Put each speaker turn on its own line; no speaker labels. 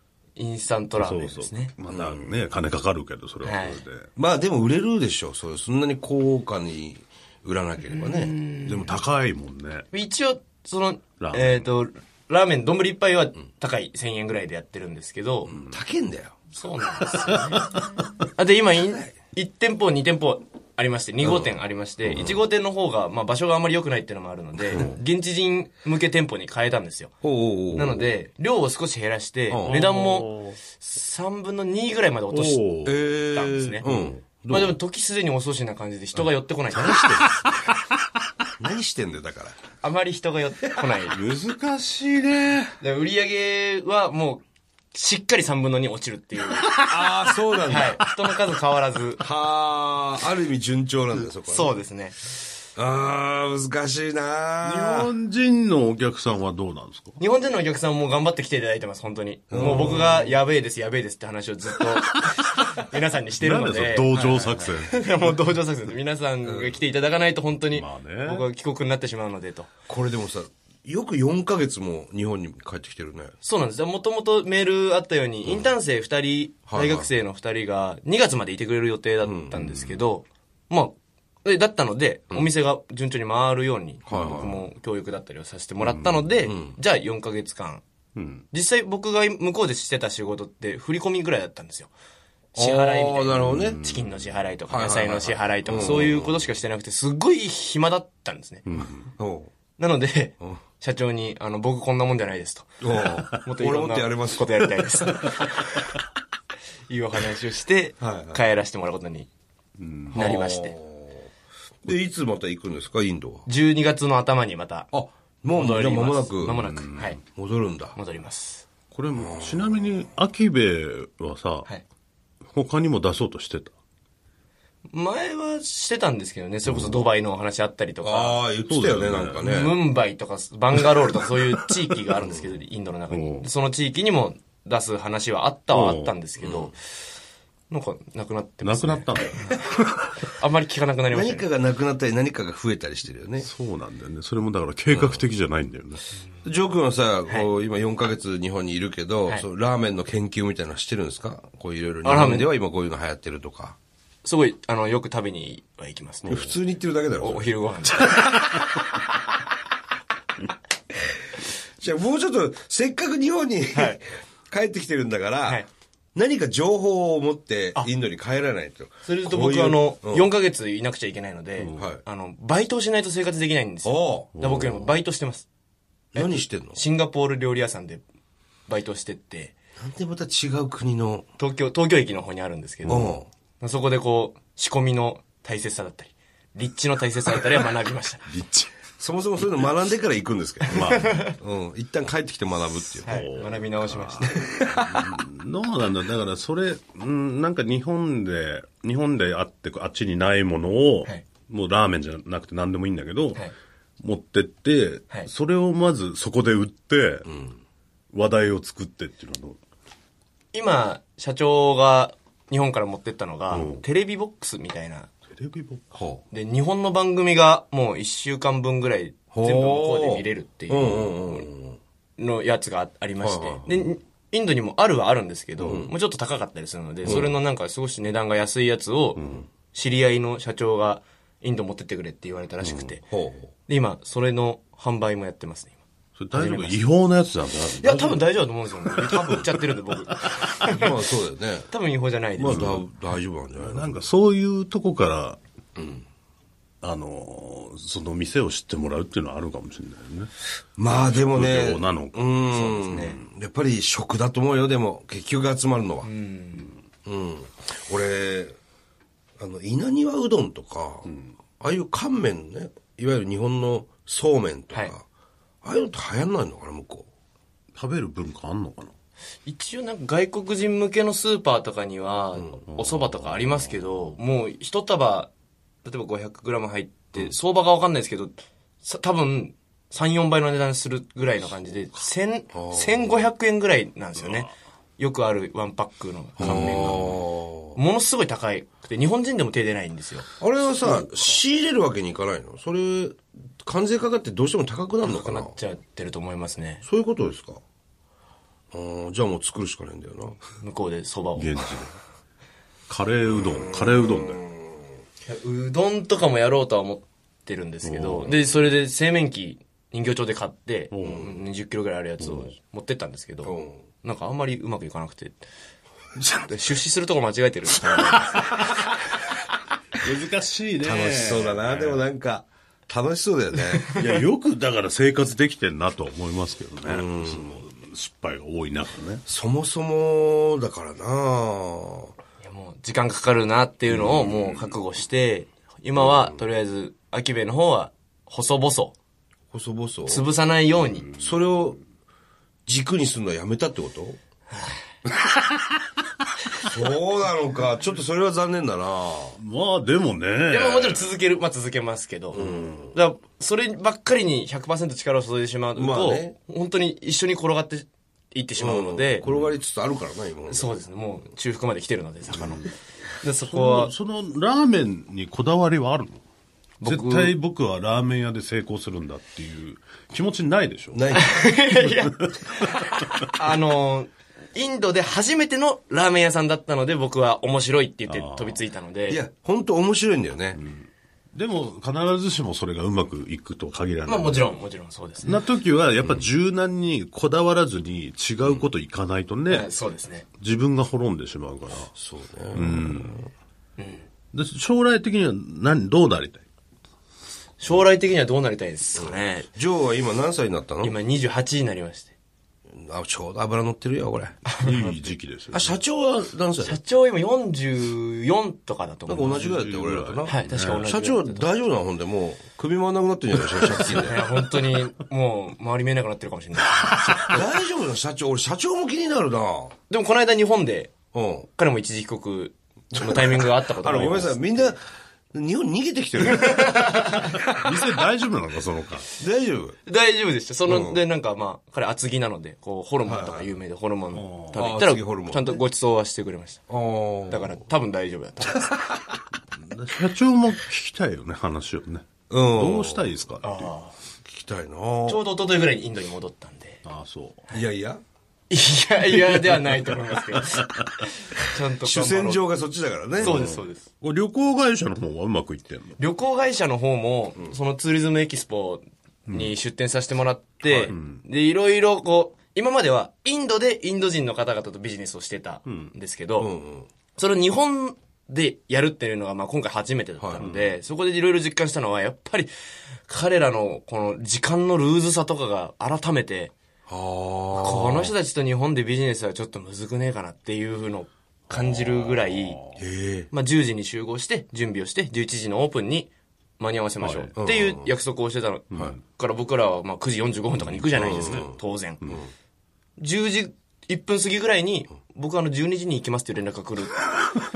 インスタントラー
そ
メン
う
で
そ
すね。
う。まあね、金かかるけど、それはそれで。
まあでも売れるでしょう。それそんなに高価に売らなければね。
でも高いもんね。
一応、その
ラー、メン
えっと、ラーメン丼一杯は高い1000円ぐらいでやってるんですけど、
高えんだよ。
そうなんで すよね。あで、今、い1店舗、2店舗ありまして、2号店ありまして、1号店の方が、まあ場所があんまり良くないっていうのもあるので、現地人向け店舗に変えたんですよ。
おうおうおう
なので、量を少し減らして、値段も3分の2ぐらいまで落とし
お
え
ー
たんですね
ー、。うん。
まあでも時すでに遅しな感じで人が寄ってこない。
何してんだよ、だから。
あまり人が寄ってこない。
難しいね。
で売り上げはもう、しっかり3分の2落ちるっ ていう。は。
ああ、そうなんだ。はい
人の数変わらず。
あ、ある意味順調なんだよ、そこはね。
そうですね。
ああ、難しいな
日
ー
本人のお客さんはどうなんですか
日本人のお客さんも頑張ってきていただいてます、本当に。もう僕がやべえです、やべえですって話をずっと 皆さんにしてる
なん
の
でそ
で
の。同情作戦。
いや もう同情作戦です。皆さんが来ていただかないと本当に
まあね
僕は帰国になってしまうのでと。
これでもさ、よく4ヶ月も日本に帰ってきてるね。
そうなんです。もともとメールあったように、インターン生2人、
はいは
大
い
学生の2人が2月までいてくれる予定だったんですけど、まあ、でだったので、お店が順調に回るように、
はいはい
僕も教育だったりをさせてもらったので、じゃあ4ヶ月間、実際僕が向こうでしてた仕事って振り込みぐらいだったんですよ。支払いみた
あー
い
な
な。
るほどね。
チキンの支払いとか、
はい
野
はいはい
菜の支払いとか、そういうことしかしてなくて、すっごい暇だったんですね。
おう
なので、社長に、あの、僕こんなもんじゃないですと。
おう俺もっとやれます
こ。とやりたいです。いうお話をして
はいはい、
帰らせてもらうことになりまして。
で、いつまた行くんですか、インドは。
12月の頭にまた
あ、もう、じゃ
戻
あ
り
間も
ま
な
す。
く。
間もなく。はい。
戻るんだ。
戻ります。
これも、ちなみに、アキベはさ、
はい。
他にも出そうとしてた。
前はしてたんですけどね、それこそドバイのお話あったりとか、
ああ、言ってたよね、
そうだ
な
よね
んか
ム
ね。
ンバイとかバンガロールとかそういう地域があるんですけど、インドの中
う
に。
ん
その地域にも出す話はあったはあったんですけど、なんかなくなってま
な
す
く
ね。
なったんだよ。
あんまり聞かなくなりました
何
ね。
かがなくなったり、何かが増えたりしてるよね。
そうなんだよね。それもだから計画的じゃないんだよね。
ジョー君はさ、こう、今4ヶ月日本にいるけど、
はい
そうラーメンの研究みたいなのしてるんですかこういろいろ。日
あラーメン
本では今こういうの流行ってるとか。
すごい、あの、よく食べには行きますね。
普通に言ってるだけだ
お
ろ
お。昼ご飯
じゃあもうちょっと、せっかく日本に、
い
帰ってきてるんだから、
はい
何か情報を持ってインドに帰らないと。
それと
こういう
僕あの、
うん
4ヶ月いなくちゃいけないので、
はい
あの、バイトをしないと生活できないんです
お
よ。
う
だから僕今バイトしてます。
何してんの
シンガポール料理屋さんでバイトしてって、
なんでまた違う国の。
東京、東京駅の方にあるんですけど、そこでこう、仕込みの大切さだったり、立地の大切さだったりは学び ました。
そもそもそういうの学んでから行くんですけど。 まあ、うん。一旦帰ってきて学ぶっていう。
はい。学び直しました。
どうなんだだからそれ、うん、なんか日本で、日本であって、あっちにないものを、
はい
もうラーメンじゃなくて何でもいいんだけど、
はい
持ってって、
はい
それをまずそこで売って、話題を作ってっていうのはどう
今、社長が日本から持ってったのが、テレビボックスみたいな
テレビボック
ほ。
で、日本の番組がもう一週間分ぐらい全部向こうで見れるっていう
う
うん
うんうんうん。
のやつがあありまし
はいは
て。で、インドにもあるはあるんですけど、もうちょっと高かったりするので、それのなんか少し値段が安いやつを、知り合いの社長がインド持ってってくれって言われたらしくて、
ほうほう。
で、今、それの販売もやってますね、今
それ大丈夫違法なやつだない
や、多分大丈夫だと思うんですよ。 多分売っちゃってるんで、僕。
まあそうだよね。
多分違法じゃないです。
まあだ大丈夫なんじゃないの
なんかそういうとこから、あのー、その店を知ってもらうっていうのはあるかもしれないよね。
まあでもね
不良なの、か
うんやっぱり食だと思うよ、でも、結局集まるのは。うん。俺、あの、稲庭うどんとか、ああいう乾麺ね、いわゆる日本のそうめんとか、
はい
ああいうのって流行んないのかな、向こ
食べる文化あんのかな
一応なんか外国人向けのスーパーとかには、お蕎麦とかありますけど、もう一束、例えば 500g 入って、相場がわかんないですけど、さ多分、3、4倍の値段するぐらいの感じで、千1500円ぐらいなんですよね。よくあるワンパックの乾麺が。ものすごい高くて、日本人でも手出ないんですよ。
う。あれはさ、仕入れるわけにいかないのそれ、関税かかってどうしても高くなるの
な
か
く
な
なっちゃってると思いますね。
そういうことですかあーじゃあもう作るしかないんだよな。
向こうで蕎麦を。
現地で。カレーうどん、カレーうどんだよ。
うどんとかもやろうとは思ってるんですけど、で、それで製麺機、人形町で買って、20キロぐらいあるやつを持ってったんですけど、なんかあんまりうまくいかなく て、で出資するとこ間違えてる。
難しいね。
楽しそうだな、でもなんか、楽しそうだよ ね。
いや、よくだから生活できてんなとは思いますけどね。その失敗が多い中ね。
そもそも、だからなあ
いやもう時間かかるなっていうのをもう覚悟して、今はとりあえず、秋部の方は細々、
細々。
潰さないように、
それを軸にするのはやめたってことそうなのか。ちょっとそれは残念だな
まあでもね。
でももちろん続ける、まあ続けますけど。だから、そればっかりに100%力を注いでしまうと、
まあね
本当に一緒に転がっていってしまうので、
転がりつつあるからな、今まで。
そうですね、もう中腹まで来てるので、坂の。で、そこは、
そのラーメンにこだわりはあるの
僕
絶対僕はラーメン屋で成功するんだっていう気持ちないでしょ
ない。
いや、あの、インドで初めてのラーメン屋さんだったので、僕は面白いって言って飛びついたので、
いや、本当面白いんだよね。
でも必ずしもそれがうまくいくとは限らない。
まあもちろん、もちろんそうですね。
な時はやっぱ柔軟にこだわらずに違うこといかないとね、
はいそうですね。
自分が滅んでしまうから。
そうね。
で将来的には何、どうなりたい
将来的にはどうなりたいですかね。
ジョーは今何歳になったの
今28になりまして。
あ、ちょうど油乗ってるよ、これ。
いい時期ですよ、
あ、社長は何歳
社長今44とかだと思
ないん
ます
か同じぐらいだったよ、俺らとな。
はい、確か同じ。
社長は大丈夫なのほんで、もう首回んなくなってんじゃないですか、借金で
い。や、本当に、もう、周り見えなくなってるかもしれない。
大丈夫なの社長。俺、社長も気になるな
でも、この間日本で、
うん。
彼も一時帰国のタイミングがあったこと
あ
が
の、
あ
ごめん
りま
な
す
さい。みんな、日本に逃げてきてる。
店大丈夫なのか、そのか。
大丈夫
大丈夫でした。その、で、なんか、まあ、彼厚着なので、こう、ホルモンとか有名で、ホルモン食べ行った
あー厚木ホルモン
ら、ちゃんとご馳走はしてくれました。
ああ。
だから、多分大丈夫だと思います。
社長も聞きたいよね、話をね。
うん
どうしたいですかっていう。
聞きたいな
ちょうど一昨日ぐらいにインドに戻ったんで。
ああ、そう。
いやいや。
いや、いや、ではないと思いますけど。 ちゃんと頑張ろう。
主戦場がそっちだからね。
そうです、そうです。
これ旅行会社の方はうまくいってんの
旅行会社の方も、そのツーリズムエキスポに出展させてもらって、で、いろいろこう、今まではインドでインド人の方々とビジネスをしてたんですけど、それを日本でやるっていうのが、まあ今回初めてだったので、そこでいろいろ実感したのは、やっぱり彼らのこの時間のルーズさとかが改めて、
あ
この人たちと日本でビジネスはちょっとむずくねえかなっていうのを感じるぐら
あ。
い、
へえ。
まあ、10時に集合して、準備をして、11時のオープンに間に合わせましょうっていう約束をしてたの。から僕らはまあ9時45分とかに行くじゃないですか、当然。10時1分過ぎぐらいに、僕あの12時に行きますっていう連絡が来る